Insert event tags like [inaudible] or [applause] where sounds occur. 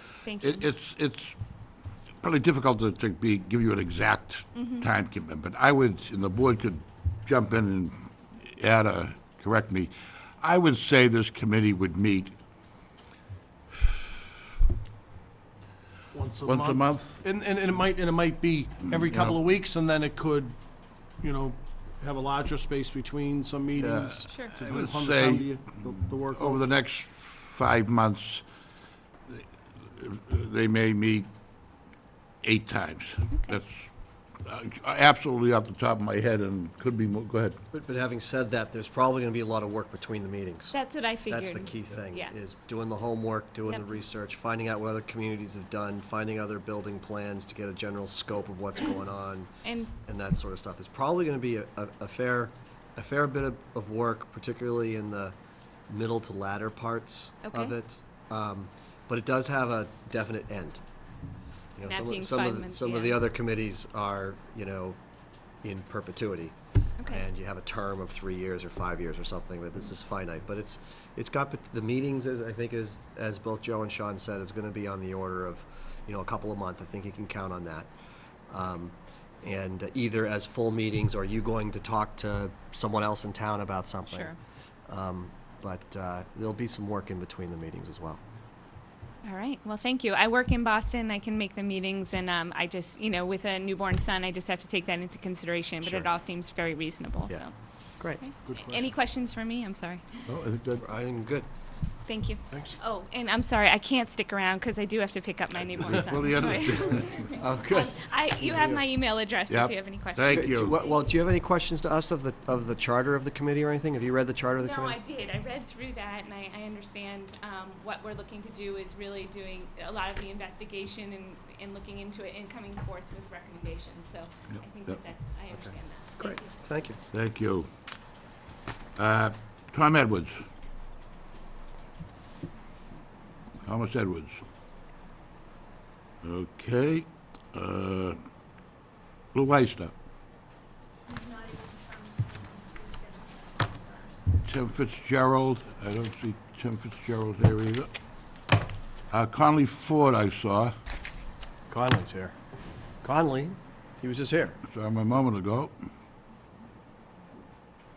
Thank It, you. it's, it's probably difficult to, to be, give you an exact Mm-hmm. time commitment, but I would, and the board could jump in and add a, correct me. I would say this committee would meet Once a Once a month. month? Mm, And, and, and it might, and it might be every couple of weeks, and then it could, you know, have a larger space between some meetings. Sure. To I would pump the time say to you- the, the work. over the next five months, they may meet eight times. That's uh, absolutely off the top of my head and could be, more. go ahead. But, but having said that, there's probably gonna be a lot of work between the meetings. That's what I figured. That's the key thing, Yeah. is doing the homework, doing the Yep. research, finding out what other communities have done, finding other building plans to get a general scope of what's going on, And and that sort of stuff. It's probably gonna be a, a a fair, a fair bit of, of work, particularly in the middle to latter parts of Okay. it. Um, But it does have a definite end. You know, That some being of, some five of, the- months, some of the yeah. other committees are, you know, in perpetuity. Okay. And you have a term of three years or five years or something, but this is finite. But it's, it's got, pot- the meetings is, I think is, as both Joe and Sean said, is gonna be on the order of, you know, a couple a month. I think you can count on that. Um, And either as full meetings or you going to talk to someone else in town about something. Sure. Um, But, uh, there'll be some work in between the meetings as well. All right. Well, thank you. I work in Boston. I can make the meetings, and um, I just, you know, with a newborn son, I just have to take that into consideration. But it Sure. all seems very reasonable. Yeah. So, Great. Good any question. questions for me? I'm sorry. No, I think that, I think good. Thank you. Thanks. Oh, and I'm sorry. I can't stick around because I do have to pick up my [laughs] newborn son. [laughs] fully understand. Oh, good. I, you have my email address Yep. if you have any questions. Thank you. Well, well, do you have any questions to us of the, of the charter of the committee or anything? Have you read the charter of the No, I committee? did. I read through that, and I, I understand um, what we're looking to do is really doing a lot of the investigation and, and looking into it and coming forth with recommendations. So I think yep. that that's, I understand that. Thank Great, you. thank you. Thank you. Uh, Tom Edwards. Thomas Edwards. Okay. uh, Lou Weister. Tim Fitzgerald, I don't see Tim Fitzgerald here either. Uh, Conley Ford I saw, Conley's here. Conley, he was just here. saw him a moment ago.